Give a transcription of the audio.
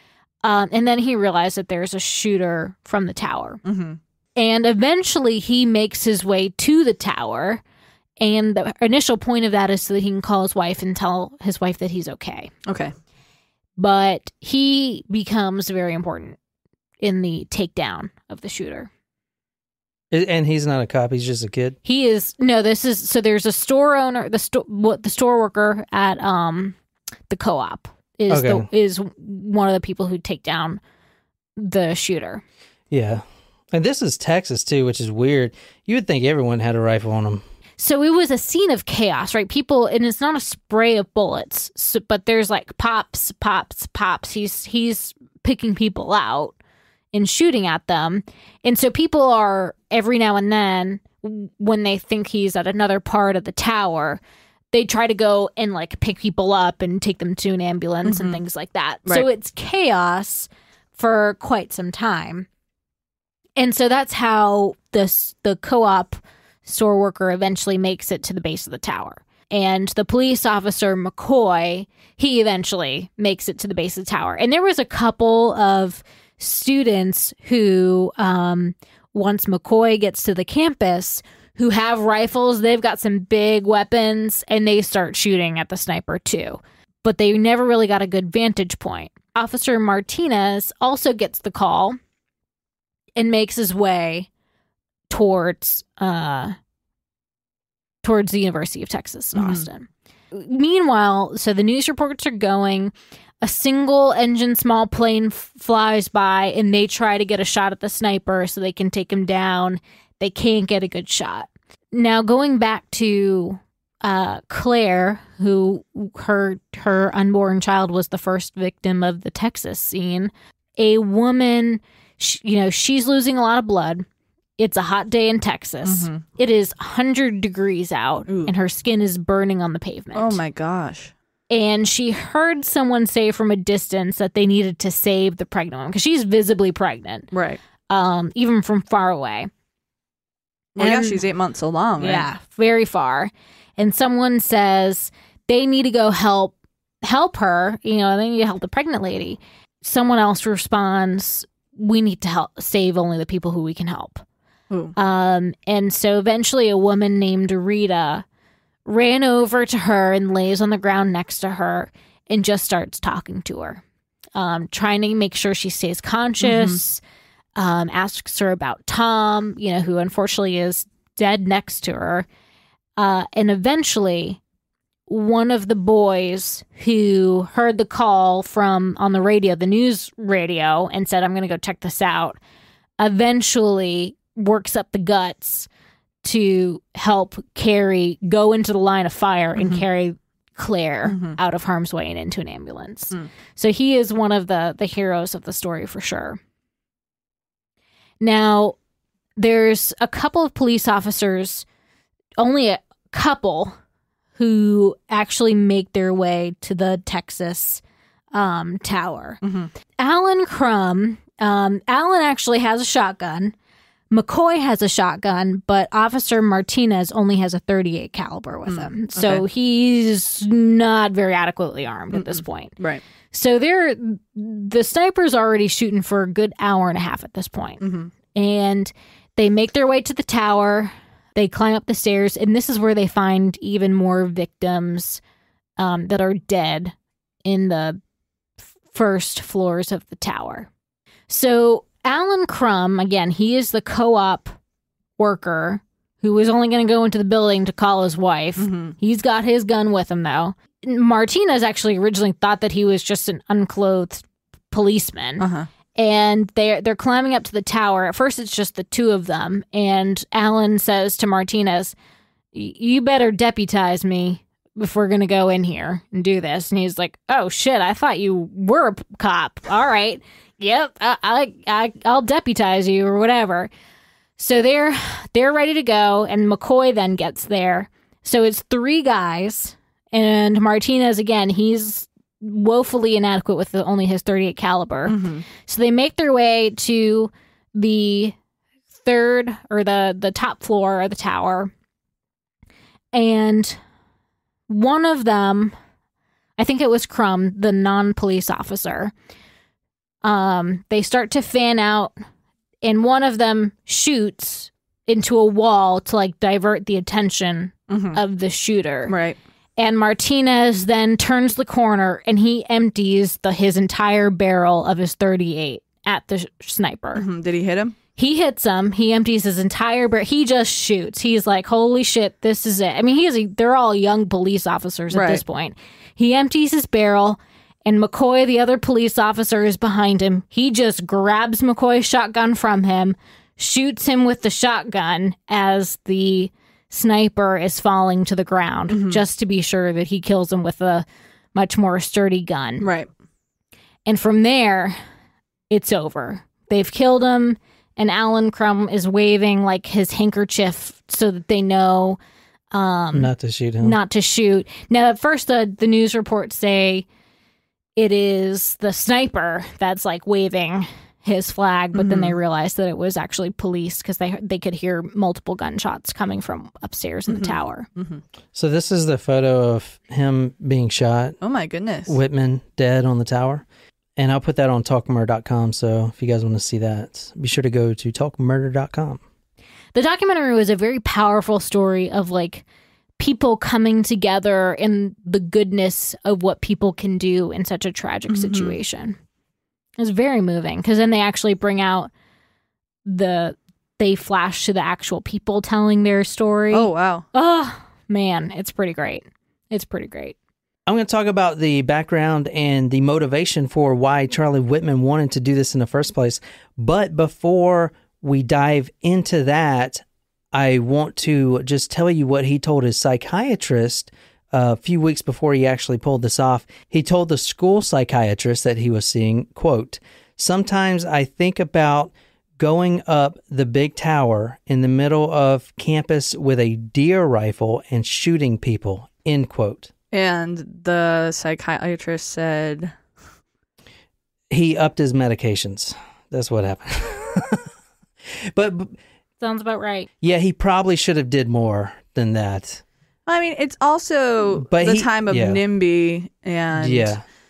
Um, and then he realizes that there's a shooter from the tower. hmm And eventually he makes his way to the tower. And the initial point of that is so that he can call his wife and tell his wife that he's okay. Okay. But he becomes very important in the takedown of the shooter. And he's not a cop. He's just a kid. He is no, this is so there's a store owner, the store what the store worker at um the co-op is the is one of the people who take down the shooter. Yeah. And this is Texas too, which is weird. You would think everyone had a rifle on them. So it was a scene of chaos, right? People, and it's not a spray of bullets, so, but there's like pops, pops, pops. He's he's picking people out and shooting at them, and so people are every now and then when they think he's at another part of the tower, they try to go and like pick people up and take them to an ambulance and Mhm. things like that. So it's chaos for quite some time. And so that's how this the co-op store worker eventually makes it to the base of the tower. And the police officer McCoy, he eventually makes it to the base of the tower. And there was a couple of students who um once McCoy gets to the campus who have rifles, they've got some big weapons and they start shooting at the sniper too. But they never really got a good vantage point. Officer Martinez also gets the call and makes his way towards uh towards the University of Texas in Mhm. Austin. Meanwhile, so the news reports are going, a single engine small plane f- flies by and they try to get a shot at the sniper so they can take him down. They can't get a good shot. Now going back to uh, Claire, who her her unborn child was the first victim of the Texas scene, a woman, sh- you know, she's losing a lot of blood. It's a hot day in Texas. Mhm. It is 100 degrees out Ooh. and her skin is burning on the pavement. Oh my gosh. And she heard someone say from a distance that they needed to save the pregnant woman because she's visibly pregnant, Right. um, even from far away. Well, yeah, she's eight months along. Right? Yeah, very far. And someone says they need to go help help her. You know, they need to help the pregnant lady. Someone else responds, "We need to help save only the people who we can help." Ooh. Um, and so eventually, a woman named Rita ran over to her and lays on the ground next to her and just starts talking to her, um, trying to make sure she stays conscious. Um, asks her about Tom, you know, who unfortunately is dead next to her. Uh, and eventually, one of the boys who heard the call from on the radio, the news radio, and said, I'm going to go check this out, eventually works up the guts to help carry go into the line of fire and Mhm. carry Claire Mhm. out of harm's way and into an ambulance. Mm. So he is one of the the heroes of the story for sure. Now, there's a couple of police officers, only a couple, who actually make their way to the Texas um, tower. Mhm. Allen Crum, um, Allen actually has a shotgun. McCoy has a shotgun, but Officer Martinez only has a 38 caliber with Mm, him. So okay. he's not very adequately armed at this point. Right. So they're the sniper's already shooting for a good hour and a half at this point. hmm And they make their way to the tower. They climb up the stairs, and this is where they find even more victims um, that are dead in the f- first floors of the tower. So Allen Crum, again, he is the co-op worker who was only going to go into the building to call his wife. hmm He's got his gun with him though. Martinez actually originally thought that he was just an unclothed policeman Uh huh. and they're they're climbing up to the tower. At first it's just the two of them and Allen says to Martinez, "You better deputize me if we're going to go in here and do this." And he's like, "Oh shit, I thought you were a p- cop. All right. Yep, I, I, I I'll deputize you or whatever." So they're they're ready to go and McCoy then gets there. So it's three guys and Martinez again, he's woefully inadequate with the, only his 38 caliber. hmm So they make their way to the third or the the top floor of the tower. And one of them, I think it was Crum, the non-police officer. Um, they start to fan out and one of them shoots into a wall to like divert the attention hmm of the shooter. Right. And Martinez then turns the corner and he empties the his entire barrel of his 38 at the sh- sniper. hmm Did he hit him? He hits him. He empties his entire barrel. He just shoots. He's like, "Holy shit, this is it." I mean, he is. A, they're all young police officers at Right. this point. He empties his barrel, and McCoy, the other police officer, is behind him. He just grabs McCoy's shotgun from him, shoots him with the shotgun as the sniper is falling to the ground, Mhm. just to be sure that he kills him with a much more sturdy gun. Right. And from there, it's over. They've killed him, and Allen Crum is waving like his handkerchief so that they know um, Not to shoot him. not to shoot. Now, at first, the, the news reports say it is the sniper that's like waving his flag, but then Mhm. they realized that it was actually police because they they could hear multiple gunshots coming from upstairs in the Mhm. tower. hmm So this is the photo of him being shot, Oh my goodness. Whitman dead on the tower. And I'll put that on talkmurder.com. So if you guys want to see that, be sure to go to talkmurder.com. The documentary was a very powerful story of like people coming together and the goodness of what people can do in such a tragic Mhm. situation. It was very moving because then they actually bring out the they flash to the actual people telling their story. Oh wow. oh man, it's pretty great. It's pretty great. I'm going to talk about the background and the motivation for why Charlie Whitman wanted to do this in the first place. But before we dive into that, I want to just tell you what he told his psychiatrist a few weeks before he actually pulled this off. He told the school psychiatrist that he was seeing, quote, "Sometimes I think about going up the big tower in the middle of campus with a deer rifle and shooting people." End quote. And the psychiatrist said, he upped his medications. That's what happened. but, but Sounds about right. yeah, he probably should have did more than that. I mean, it's also But the he- time of yeah. NIMBY and, yeah.